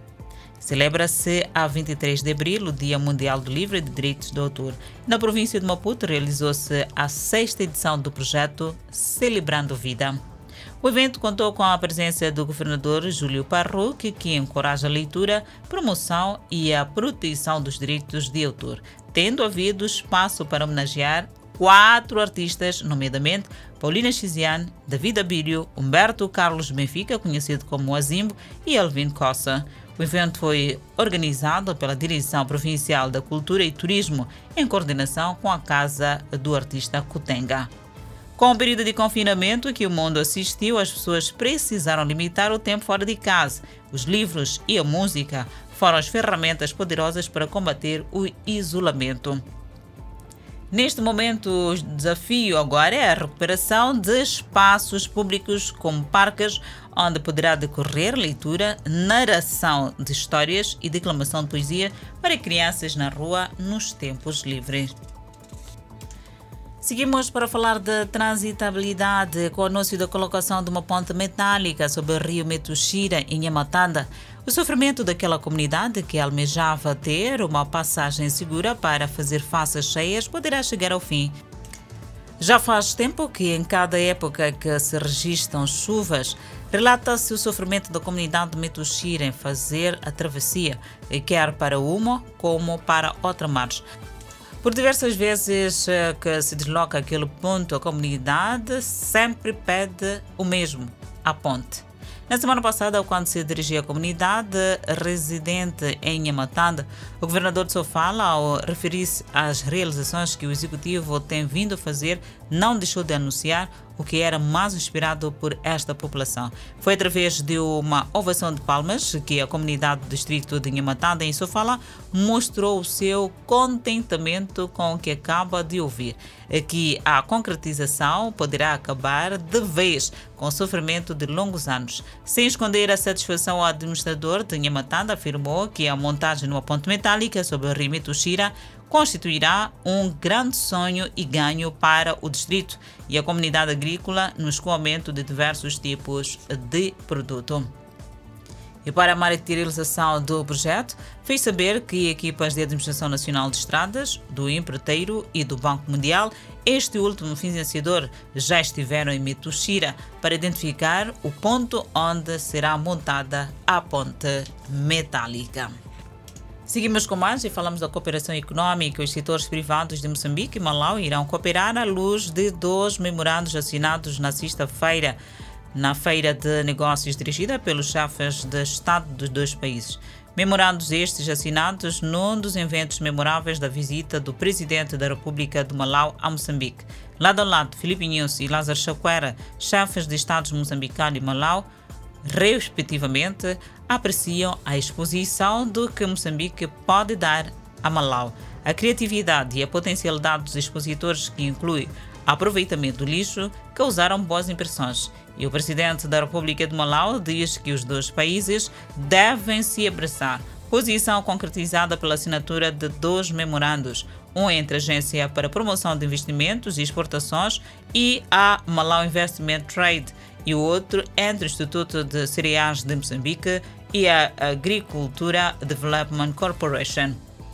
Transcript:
Celebra-se a 23 de abril o Dia Mundial do Livro e de Direitos do Autor. Na província de Maputo realizou-se a sexta edição do projeto Celebrando Vida. O evento contou com a presença do governador Júlio Parruque, que encoraja a leitura, promoção e a proteção dos direitos de autor, tendo havido espaço para homenagear quatro artistas, nomeadamente Paulina Chiziane, David Abílio, Humberto Carlos Benfica, conhecido como Azimbo, e Elvin Cossa. O evento foi organizado pela Direção Provincial da Cultura e Turismo, em coordenação com a Casa do Artista Cutenga. Com o período de confinamento que o mundo assistiu, as pessoas precisaram limitar o tempo fora de casa. Os livros e a música foram as ferramentas poderosas para combater o isolamento. Neste momento, o desafio agora é a recuperação de espaços públicos como parques, onde poderá decorrer leitura, narração de histórias e declamação de poesia para crianças na rua nos tempos livres. Seguimos para falar de transitabilidade com o anúncio da colocação de uma ponte metálica sobre o rio Metuxira, em Yamatanda. O sofrimento daquela comunidade que almejava ter uma passagem segura para fazer faces cheias poderá chegar ao fim. Já faz tempo que, em cada época que se registram chuvas, relata-se o sofrimento da comunidade de Metuxira em fazer a travessia, quer para uma como para outra margem. Por diversas vezes eh, que se desloca aquele ponto, a comunidade sempre pede o mesmo, a ponte. Na semana passada, quando se dirigia à comunidade residente em Yamatanda, o governador de Sofala, ao referir-se às realizações que o executivo tem vindo a fazer, não deixou de anunciar o que era mais esperado por esta população. Foi através de uma ovação de palmas que a comunidade do distrito de Nhamatanda, em Sofala, mostrou o seu contentamento com o que acaba de ouvir. Que a concretização poderá acabar de vez com o sofrimento de longos anos. Sem esconder a satisfação, o administrador de Nhamatanda afirmou que a montagem uma ponte metálica sobre o rio Mituxira constituirá um grande sonho e ganho para o distrito e a comunidade agrícola no escoamento de diversos tipos de produto. E para a materialização do projeto, fez saber que equipas de Administração Nacional de Estradas, do Empreiteiro e do Banco Mundial, este último financiador, já estiveram em Metuxira para identificar o ponto onde será montada a ponte metálica. Seguimos com mais e falamos da cooperação econômica. Os setores privados de Moçambique e Malau irão cooperar à luz de dois memorandos assinados na sexta-feira na feira de negócios dirigida pelos chefes de Estado dos dois países. Memorandos estes assinados num dos eventos memoráveis da visita do presidente da República de Malau a Moçambique. Lado a lado, Filipe Inhosso e Lázaro Chacuera, chefes de Estados moçambicano e Malau, respectivamente, apreciam a exposição do que Moçambique pode dar a Malau, a criatividade e a potencialidade dos expositores, que inclui aproveitamento do lixo, causaram boas impressões. E o presidente da República de Malau diz que os dois países devem se abraçar. Posição concretizada pela assinatura de dois memorandos, um entre a Agência para Promoção de Investimentos e Exportações e a Malau Investment Trade, e o outro entre o Instituto de Cereais de Moçambique e a Agricultura Development Corporation.